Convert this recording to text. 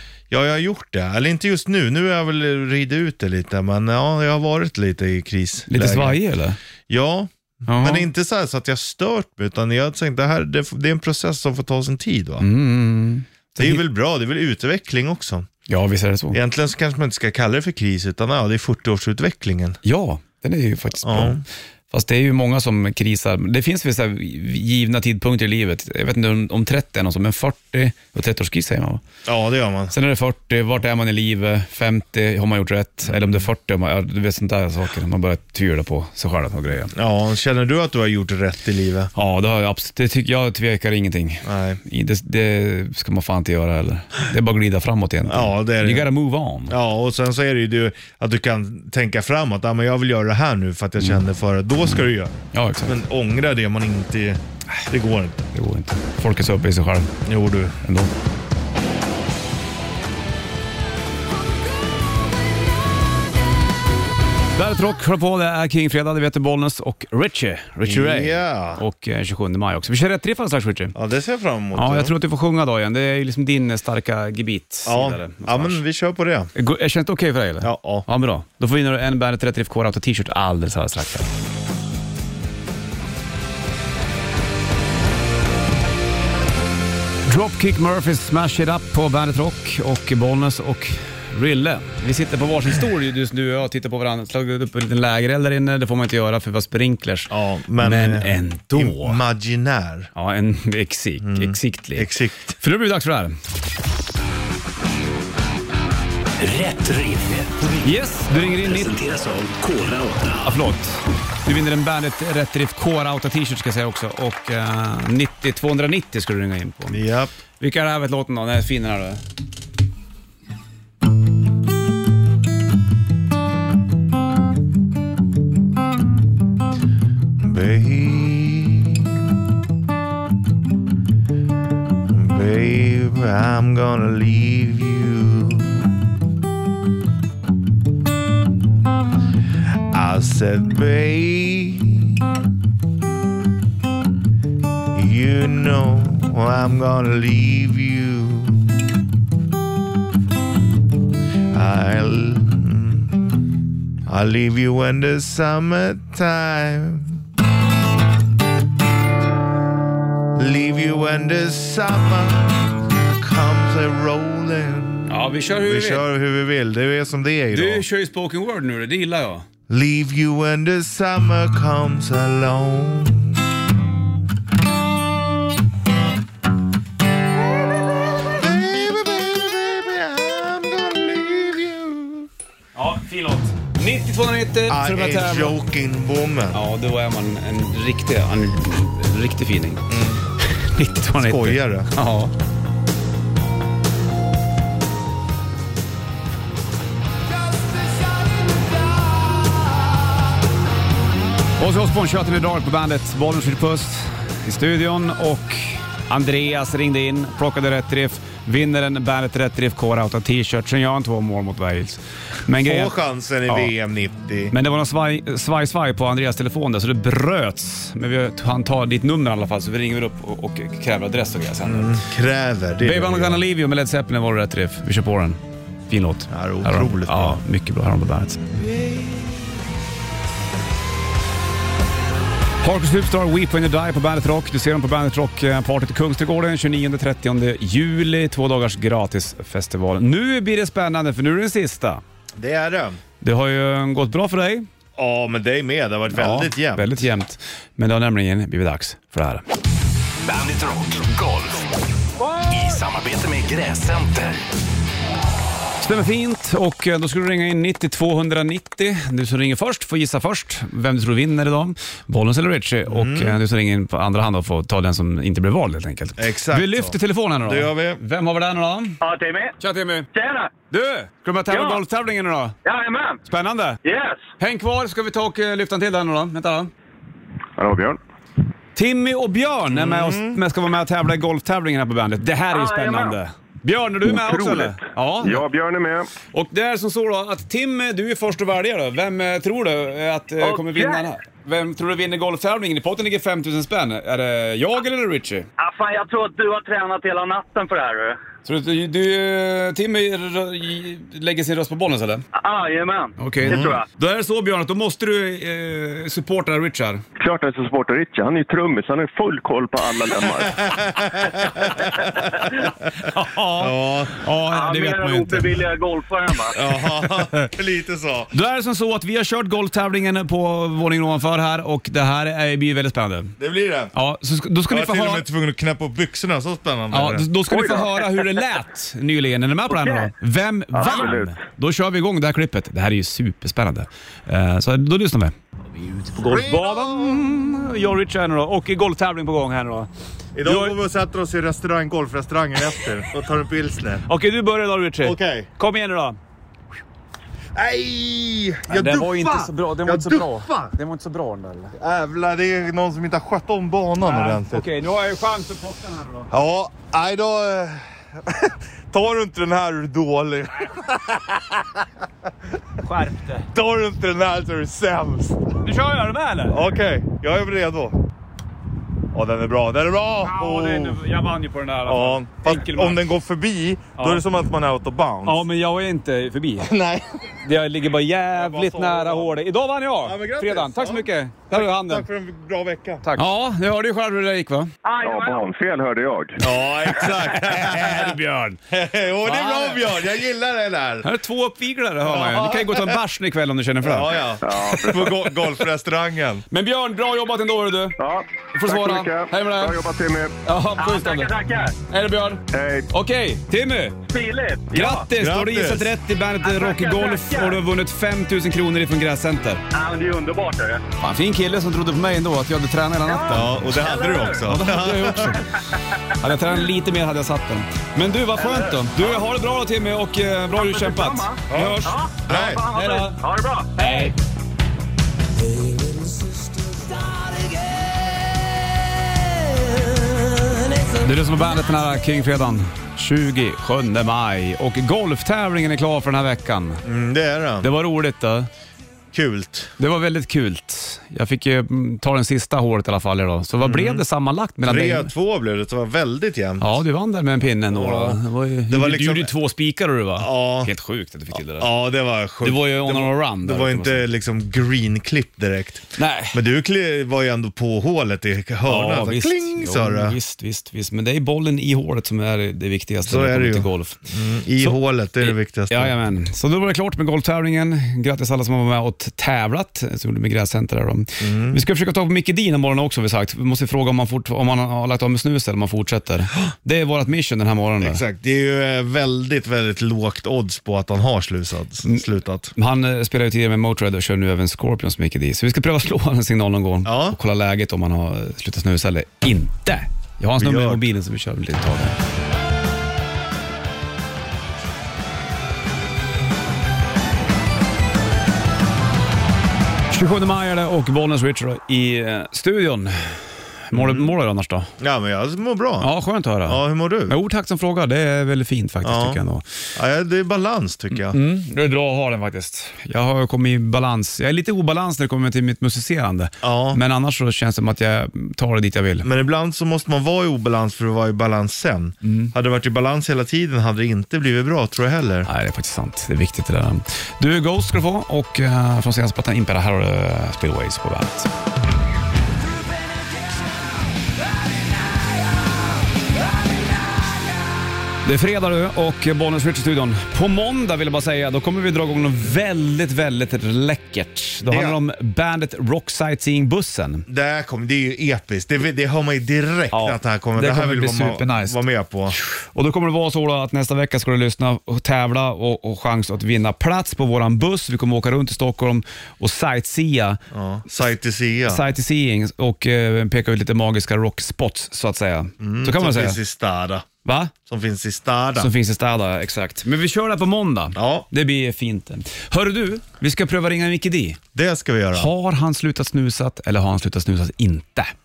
Ja, jag har gjort det. Eller inte just nu, nu har jag väl ridit ut det lite, men ja, jag har varit lite i kris. Lite svajig eller? Ja, Jaha. men inte så, här så att jag stört mig, utan jag tänkte det här det, f- det är en process som får ta sin tid. Va? Mm. Det är väl bra, det är väl utveckling också. Ja, visst är det så. Ja. Egentligen så kanske man inte ska kalla det för kris, utan ja, det är 40-årsutvecklingen. den är ju faktiskt Ja. bra. Fast det är ju många som krisar. Det finns vissa givna tidpunkter i livet. Jag vet inte om, om 30 är någon som, men 40, och 30-årskris säger man va? Ja, det gör man. Sen är det 40, vart är man i livet? 50, har man gjort rätt? Eller om det är 40, om man, ja, du vet sånt där saker. Man börjar tvivla på sig själv och grejer. Ja, känner du att du har gjort rätt i livet? Ja, det har jag absolut. Det tycker jag tvekar ingenting. Nej. I- Det, det ska man fan inte göra heller. Det är bara att glida framåt igen. Ja, det är det. You gotta move on. Ja, och sen så är det ju du, att du kan tänka framåt. Ja, men jag vill göra det här nu för att jag känner för det. Då ska du göra det. Ja, exakt. Men ångra det man inte... Det går inte. Det går inte. Folk är så uppe i sig själv Jo du. ändå. Bandet Rock hör på, det är King Fredag, det vet Bollnäs och Richie. Richie Ray. Ja. Och eh, 27 maj också. Vi kör rätt riff alldeles strax Richie. Ja, det ser jag fram emot. Ja, jag tror att du får sjunga idag igen. Det är ju liksom din eh, starka gebit. Ja, ja men vi kör på det. Går- Känns det okej för dig eller? Ja, ja. Ja, bra. Då får vinner du en Bandet Rätt Riff Core Auto t-shirt alldeles, alldeles strax. här. Dropkick Murphys Smash It Up på Bandet Rock och Bollnäs och Rille. Vi sitter på varsin stol ju, just nu och jag tittar på varandra. Slagit upp en liten lägereld där inne, det får man inte göra för vi har sprinklers. Ja, men, Men eh, ändå. Imaginär. Ja, en exik, Mm. exiktlig. Exakt. för nu blir det dags för det här. Rätt riff. Yes, du ringer in 90... Presenteras av Kora 8. Ja, förlåt. Du vinner en Bandet Rätt Drift Core Auta t-shirt ska jag säga också och eh, 90 290 ska du ringa in på. Japp. Vilka är det här för låten då? Den är fin den här då. Babe, babe, I'm gonna leave you. I said, babe, you know I'm gonna leave you. I'll, I'll leave you when the summertime. Leave you when the summer comes a rolling. Ja, vi kör hur vi, Vi vill. kör hur vi vill, det är som det är Du idag. kör ju spoken word nu, det gillar jag. Leave you when the summer comes along. Baby, baby, baby, I'm gonna leave you. Ja, fin låt. 90 290 för att I tävla. ain't joking woman. Ja, då är man en riktig, en, en riktig feeling. Mm. 90 290. Skojare. Ja. Ozzy Osbourne, Shut in the Dark på bandet. Bollen skjuter puss i studion och Andreas ringde in, plockade rätt riff, vinner en Bandet Rätt Riff Core Outa t-shirt. Sen gör han två mål mot Wales. Men Få grejen, chansen i Ja. VM 90. men det var någon svaj- svaj-svaj på Andreas telefon där, så det bröts. Men vi, han tar ditt nummer i alla fall, så vi ringer upp och, och kräver adress och grejer sen. Kräver det. Mm. Baby I'm gonna leave you med Led Zeppelin var det rätt riff. Vi kör på den. Fin låt. Ja, det är Här har de- otroligt bra. Ja, mycket bra. Här har de på bandet. Harkus Superstar, Weep When You Die på Bandet Rock. Du ser dem på Bandet Rock eh, Party i Kungsträdgården 29-30 juli. Två dagars gratisfestival. Nu blir det spännande för nu är det den sista. Det är det. Det har ju gått bra för dig. Ja, men dig med. Det har varit väldigt ja, jämnt. Väldigt jämnt. Men det har nämligen blivit dags för det här. Bandit Rock Golf. I samarbete med Gräscenter. Stämmer fint och eh, då ska du ringa in 90 290. Du som ringer först får gissa först vem du tror vinner idag. Bollens eller Richie. Och eh, du som ringer in på andra hand då får ta den som inte blev vald helt enkelt. Exakt Vi så. lyfter telefonen idag. Det gör vi. Vem har vi där nu då? Ja, Timmy. Tja Timmy! Tjena! Du! Ska du med tävla Ja. golftävlingen idag? Jajamän! Spännande! Yes! Häng kvar ska vi ta och eh, lyfta en till där nu då. Vänta då. Hallå Björn. Timmy och Björn är med oss, men ska vara med och tävla i golftävlingen här på bandet. Det här är ju Ah, jajamän. spännande. Björn, är du med också Otroligt. eller? Ja. Ja, Björn är med. Och det är som så då att Tim, du är först att välja då. Vem eh, tror du eh, att eh, kommer Okej. vinna den här? Vem tror du vinner golftävlingen? I potten ligger 5000 spänn. Är det jag eller är det Richie? Ah, fan, jag tror att du har tränat hela natten för det här. du. Tror du, du eh, Tim är- r- lägger sin röst på bollen eller? Ah, Jajamän! Okej. Det tror jag. Då är det så Björn att då måste du eh, supporta Richard. Klart att jag supportar Richie. Han är ju trummis. Han har ju full koll på alla lemmar. Ja, ja, Ah, det vet mer man ju än inte. ofrivilliga golfaren va? Ja, lite så. Då är det som så att vi har kört golftävlingen på våningen ovanför här och det här är, blir väldigt spännande. Det blir det. Ja, så ska, då ska ni Jag få var till och höra... med tvungen att knäppa upp byxorna, så spännande Ja, var det. då ska ni Oj få då. höra hur det lät nyligen. Är ni med på det här nu då? Okej. Vem Absolut. vann? Då kör vi igång det här klippet. Det här är ju superspännande. Eh, Så då lyssnar vi. Vi är ute på golfbanan. Jag och Richard här nu då. Och golftävling på gång här nu då. Idag Jag- går vi och sätter oss i restaurang, golfrestaurangen efter och tar en pilsner. Okej, du börjar då Richard. Okej. Kom igen nu då. Nej! Jag Den duffade! var ju inte så bra. Den var jag inte så bra. duffade! Den var inte så bra den där. Jävlar, det är någon som inte har skött om banan Okej, ordentligt. nu har jag ju chans att plocka den här nu då. Ja, nej då... eh, Tar du inte den här är du dålig. Skärp dig. Tar du inte den här så är du sämst. Nu kör jag. Är du med eller? Okej, jag är redo. Ja, den är bra. Den är bra! Oh. Ja, det är nu- jag vann ju på den där. i alla Ja, fall. fast Enkel om match. den går förbi, då Ja. är det som att man är out of bounds. Ja, men jag är inte förbi. Nej. Jag ligger bara jävligt Jag bara sa nära det. hålet. Idag vann jag! Ja, men grattis. Fredagen. Tack så Ja. mycket! Där har du handen. Tack för en bra vecka. Ja, du hörde ju själv hur det gick va? Ja, Ah, Jajamän. barnfel hörde jag. Ja, exakt. Här Björn! Åh, det är bra Björn. Jag gillar det där. Här är två uppviglare hör man ju. Du kan ju gå och ta en bärs ikväll om du känner för det. Ja, ja. På go- golfrestaurangen. Men Björn, bra jobbat ändå hörru du. Ja, Du får tack så svara. mycket. Hej med dig. Bra jobbat Timmy. Ja, Ja, puss tackar, Tommy. Ah, tackar. Hej då Björn. Hej. Okej, Timmy! Stiligt. Ja. Grattis! Då har du Grattis. gissat rätt i bandet Tackar, Rocky Golf tackar. och du har vunnit 5 000 kronor ifrån Gräscenter. Ja, Ah, men det är ju underbart. Är det? Fan, fin kille som trodde på mig ändå, att jag hade tränat hela natten. Ja, och det hade du också. Det hade jag ju också. Hade jag tränat lite mer hade jag satt den. Men du, vad skönt då. Du, ha det bra då Timmy och eh, bra du kämpat. detsamma. Vi hörs. Ja, bra, Hej. fan, Hej då. Ha det bra. Hej! Du lyssnar på bandet den här Kingfredagen 27 maj och golftävlingen är klar för den här veckan. Mm, det är det. Det var roligt då. Kult. Det var väldigt kul. Jag fick ju mm, ta den sista hålet i alla fall idag. Så vad Mm. blev det sammanlagt mellan dig? 3-2 blev det. Det var väldigt jämnt. Ja, du vann där med en pinne ändå. Ja. då. Det var ju, var du, liksom- gjorde ju två spikar du va? Ja. Helt sjukt att du fick till det där. Ja, det var sjukt. Det var ju on Det var- a run. Det där, var kan man säga. inte liksom green clip direkt. Nej. Men du kli- var ju ändå på hålet i hörnan. så Kling Jo, sa du. visst, visst, visst. Men det är bollen i hålet som är det viktigaste Så när är det kommer ju. till golf. Mm, I hålet, det är det viktigaste. Jajamän. Så då var det klart med golftävlingen. Grattis alla som var med och tävlat. Så gjorde vi med Gräscenter där då. Vi ska försöka ta på Micke Dean imorgon också har vi sagt. Vi måste fråga om han, fort, om han har lagt av med snus eller om han fortsätter. Det är vårt mission den här morgonen. Exakt. Exakt. Det är ju eh, väldigt, väldigt lågt odds på att han har slutat. slutat. Han eh, spelade ju tidigare med Motörhead och kör nu även Scorpions Micke Dean. Så vi ska pröva slå honom en signal någon gång Ja. och kolla läget om han har eh, slutat snusa eller inte. Jag har hans Vi nummer i gör. mobilen så vi kör lite tag här. Majare och Bollnäs Richard i eh, studion. Mår du mår du annars då? Mm. Ja, men jag mår bra. Ja, skönt att höra. Ja, hur mår du? Jo, tack som frågar. Det är väldigt fint faktiskt Ja. tycker jag ändå. Ja, jag- det är balans tycker jag. Det är bra att ha den faktiskt. Jag har kommit i balans. Jag är lite i obalans när det kommer till mitt musicerande. Ja. Men annars så känns det som att jag tar det dit jag vill. Men ibland så måste man vara i obalans för att vara i balans sen. Mm. Hade det varit i balans hela tiden hade det inte blivit bra tror jag heller. Nej, det är faktiskt sant. Det är viktigt det där. Du, Ghost ska du få och eh, från senaste plattan Impera. Här har du eh, Spillways på bandet. Det är fredag nu och Bollnäs Rich i studion. På måndag vill jag bara säga, då kommer vi dra igång något väldigt, väldigt läckert. Då Det- handlar det om bandet Rock Sightseeing-bussen. Det här kommer, det är ju episkt. Det, det hör man ju direkt Ja, att det här kommer. det Det, här kommer vill bli man supernice. vara med på. Och då kommer det vara så då att nästa vecka ska du lyssna och tävla och, och chans att vinna plats på våran buss. Vi kommer åka runt i Stockholm och sightsea, Ja. Sight to see ja. sightseeing och eh, peka ut lite magiska rockspots så att säga. så kan man Som säga. Mm, finns i Stada. Va? Som finns i Stada. Som finns i Städa, exakt. Men vi kör det här på måndag. Ja. Det blir fint. Hör du, vi ska pröva ringa Micke D. Det ska vi göra. Har han slutat snusat eller har han slutat snusat inte?